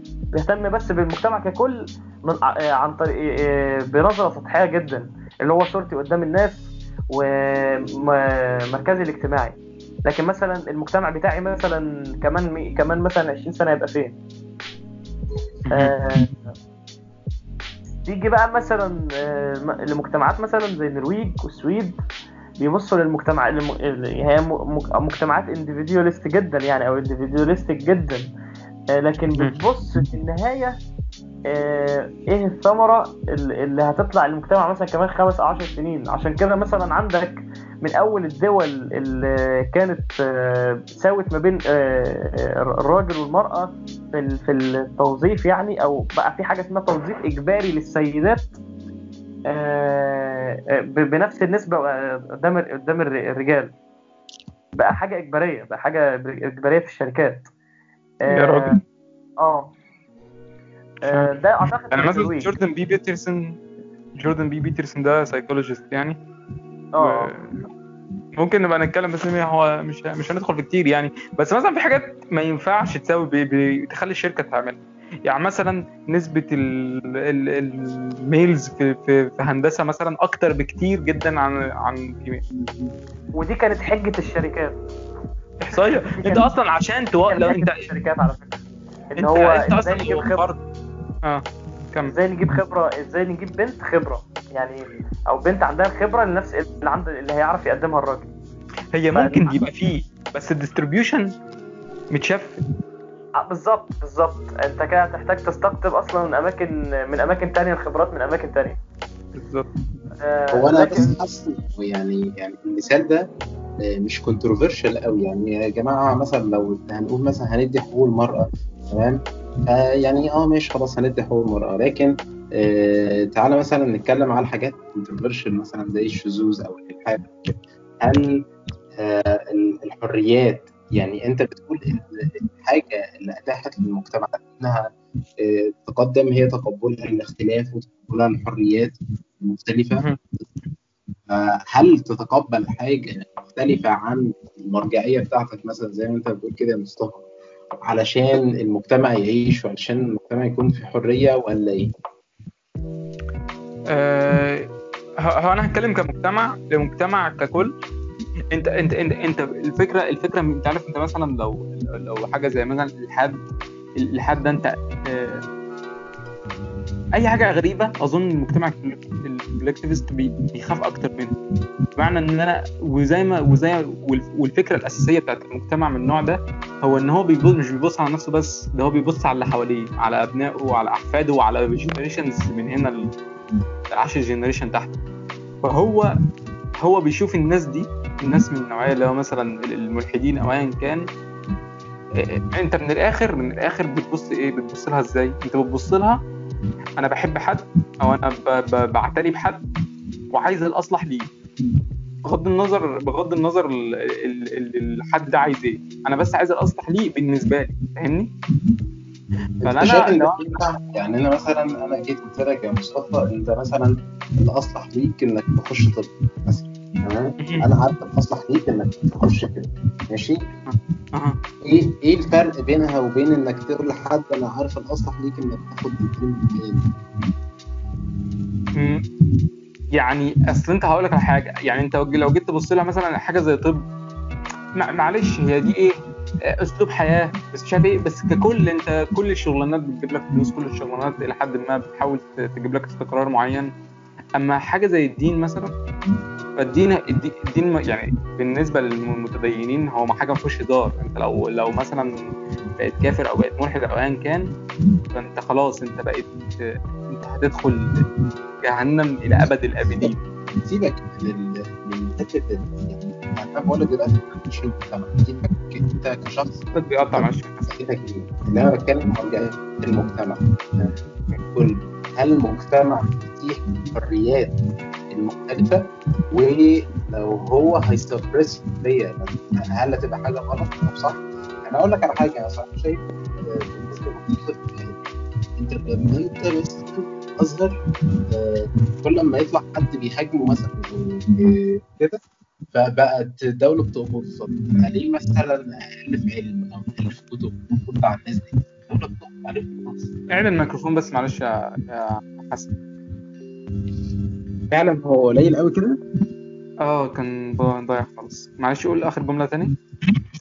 بيهتم بس بالمجتمع ككل من آه، عن طريق آه، بنظرة سطحية جدا اللي هو صورتي قدام الناس ومركزي الاجتماعي. لكن مثلا المجتمع بتاعي مثلا كمان مي- كمان مثلا 20 سنة يبقى فين؟ آه، تيجي بقى مثلا آه، لمجتمعات مثلا زي النرويج والسويد بيبصوا للمجتمع الم- ال- هي مجتمعات انديفيديولست جدا يعني أو انديفيديولستيك جدا. آه، لكن. بتبص في النهاية آه، إيه الثمرة اللي اللي هتطلع للمجتمع مثلا كمان خمس أو عشر سنين؟ عشان كده مثلا عندك من أول الدول اللي كانت آه، ساوت ما بين الراجل والمرأة في في التوظيف يعني أو بقى في حاجة اسمها توظيف إجباري للسيدات. بنفس النسبة آه، قدام قدام الر- الرجال. بقى حاجة إجبارية بقى حاجة إجبارية في الشركات. يا راجل. آه. آه، ده أعتقد يعني مثلا. جوردن بي بيترسون جوردن بي بيترسون ده سايكولوجيست يعني. آه ممكن نبقى نتكلم بس هو مش مش هندخل في كتير يعني. بس مثلا في حاجات ما ينفعش تساوي ب- ب- تخلي الشركة تعملها. يعني مثلا ال- الميلز في, في, في هندسة مثلا أكتر بكتير جدا عن عن الفيميل ودي كانت حجة الشركات. إحصائية أنت أصلا عشان تو... لو أنت الشركات على فكرة. إن هو أنت إزاي أصلا نجيب خبرة؟ أه كمل. إزاي نجيب خبرة؟ إزاي نجيب بنت خبرة؟ يعني أو بنت عندها الخبرة لنفس اللي عند اللي هيعرف يقدمها الراجل. هي ممكن يبقى فيه بس الديستريبيوشن متشفت. بالظبط بالظبط. انت كده هتحتاج تستقطب أصلا من أماكن من أماكن تانية الخبرات من أماكن تانية. بالظبط. آه، هو أنا لكن- بس حاسس يعني يعني المثال ده آه، مش كونتروفيرشال قوي يعني. يا جماعة مثلا لو هنقول مثلا هندي حقوق المرأة تمام؟ آه يعني آه ماشي خلاص هندي حقوق المرأة. لكن آه تعالى مثلا نتكلم على حاجات كونتروفيرشال مثلا زي الشذوذ أو الإلحاد. كده. هل آه ال- الحريات يعني انت بتقول الحاجة اللي أتاحت للمجتمع إنها آه، تقدم هي تقبلها للاختلاف وتقبلها للحريات المختلفة مهم. هل تتقبل حاجة مختلفة عن المرجعية بتاعتك مثلا زي ما أنت بتقول كده يا مصطفى علشان المجتمع يعيش وعلشان المجتمع يكون في حرية ولا إيه؟ آه، هو هو أنا هتكلم كمجتمع لمجتمع ككل انت انت انت انت الفكرة الفكرة انت عارف انت مثلا لو لو حاجة زي مثلا الالحاد الالحاد ده انت آه، أي حاجة غريبة أظن المجتمع الكولكتيفست بيخاف أكتر منه. بمعنى إن أنا وزي ما وزي والف- والفكرة الأساسية بتاعت المجتمع من النوع ده هو إن هو بيبص مش بيبص على نفسه بس ده هو بيبص على اللي حواليه على أبنائه وعلى أحفاده وعلى جنريشنز من هنا ل 10 جنريشن تحت. فهو هو بيشوف الناس دي الناس من النوعية اللي هو مثلا الملحدين أو ايا كان إيه، أنت من الآخر من الآخر بتبص إيه؟ بتبص لها إزاي؟ أنت بتبص لها أنا بحب حد أو أنا بعتني بحد وعايز الأصلح ليه. بغض النظر بغض النظر ال- ال- ال- الحد ده عايز إيه. أنا بس عايز الأصلح ليه بالنسبة لي فاهمني؟ فأنا ينفع؟ يعني أنا مثلا أنا جيت قلت لك يا مصطفى أنت مثلا الأصلح ليك إنك تخش طب مثلا. تمام؟ أنا عارف الاصلح ليك إنك تخش كده. ماشي. إيه إيه الفرق بينها وبين إنك تقول لحد أنا عارف الاصلح ليك إنك تاخد دكتور مم. يعني أصل أنت هقول لك على حاجة. يعني أنت لو جيت تبص لها مثلا حاجة زي طب مع- معلش هي دي إيه؟ آه، أسلوب حياة بس مش عارف إيه بس ككل أنت كل الشغلانات بتجيب لك فلوس كل الشغلانات إلى حد ما بتحاول تجيب لك استقرار معين. أما حاجة زي الدين مثلا فالدين الدي- الدين يعني بالنسبة للمتدينين هو ما حاجة ما فيهوش هزار. انت لو لو مثلا بقيت كافر أو بقيت ملحد أو ايا كان فأنت خلاص أنت بقيت أنت هتدخل جهنم إلى أبد الأبدين. سيبك من حتة يعني أنا بقول لك دلوقتي مش سيبك أنت كشخص. بيقطع معلش سيبك اللي أنا بتكلم عن المجتمع. كل هل المجتمع يتيح الحريات المختلفة ولو هو هيسبرس ليا هل هتبقى حاجة غلط؟ أو صح؟ أنا أقول لك على حاجة أنا صراحة شايف آه، للطفل انت لما انت اصغر آه، كل ما يطلع حد بيهاجمه مثلا آه، كده فبقت الدولة بتقبض قليل مثلا أقل في علم أو أقل في كتب؟ المفروض على الناس دي الدولة بتقبض اعلن الميكروفون بس معلش يا يا حسن. فعلا هو قليل قوي كده؟ آه كان ضايع خالص. معلش قول آخر جملة تاني.